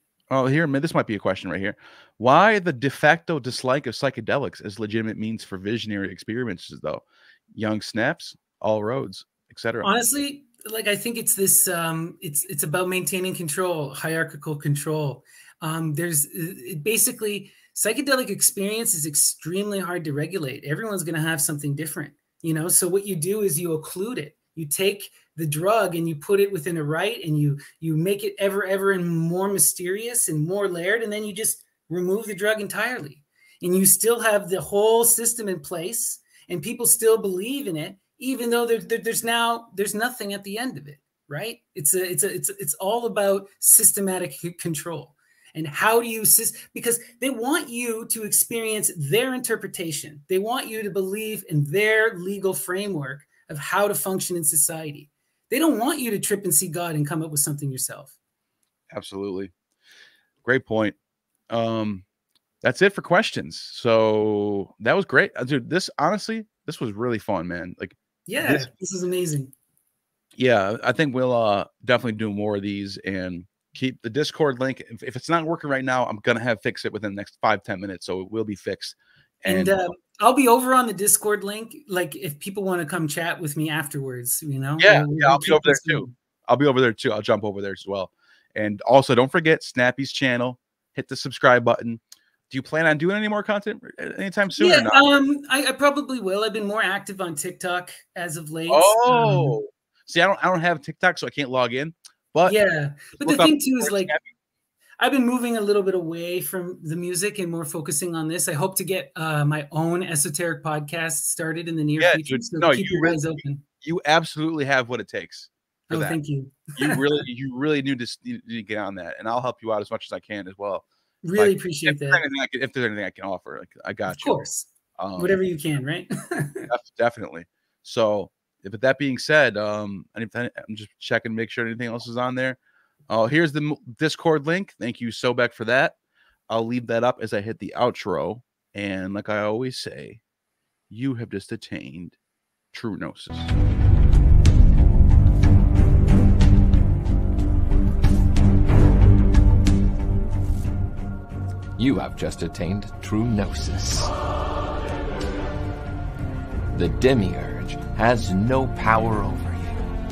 Oh, here, this might be a question right here. Why the de facto dislike of psychedelics as legitimate means for visionary experiences, though? Young snaps, all roads etc. Honestly, like I think it's this. Um, it's it's about maintaining control, hierarchical control. Um, there's it basically psychedelic experience is extremely hard to regulate. Everyone's going to have something different, you know. So what you do is you occlude it. You take the drug and you put it within a rite and you you make it ever ever and more mysterious and more layered and then you just remove the drug entirely and you still have the whole system in place and people still believe in it even though there, there, there's now there's nothing at the end of it right? It's a it's a it's it's all about systematic control. And how do you because they want you to experience their interpretation. They want you to believe in their legal framework of how to function in society. They don't want you to trip and see god and come up with something yourself. Absolutely. Great point. Um that's it for questions. So that was great. Uh, dude this honestly this was really fun man. Like yeah this, this is amazing. Yeah i think we'll uh definitely do more of these and keep the discord link. If, if it's not working right now i'm gonna have fix it within the next five ten minutes so it will be fixed. And, and uh, i'll be over on the discord link like if people want to come chat with me afterwards you know? Yeah, we'll, yeah i'll be over there too. i'll be over there too. I'll jump over there as well. And also don't forget snappy's channel. Hit the subscribe button do you plan on doing any more content anytime soon? Yeah, um, I, I, probably will. I've been more active on TikTok as of late. Oh, um, see, I don't, I don't have TikTok, so I can't log in. But yeah, but the thing too is like, I've been moving a little bit away from the music and more focusing on this. I hope to get uh, my own esoteric podcast started in the near yeah, future. So no, keep you your really, eyes open. You absolutely have what it takes. oh, that. thank you. you really, you really need to, need to get on that, and I'll help you out as much as I can as well. Really like, appreciate if that. There's can, if there's anything I can offer, like I got of you. Of course. Um, Whatever you can, right? definitely. So, but that being said, um, I'm just checking, make sure anything else is on there. Oh, uh, here's the Discord link. Thank you, Sobek, for that. I'll leave that up as I hit the outro. And like I always say, you have just attained true gnosis. You have just attained true gnosis. The demiurge has no power over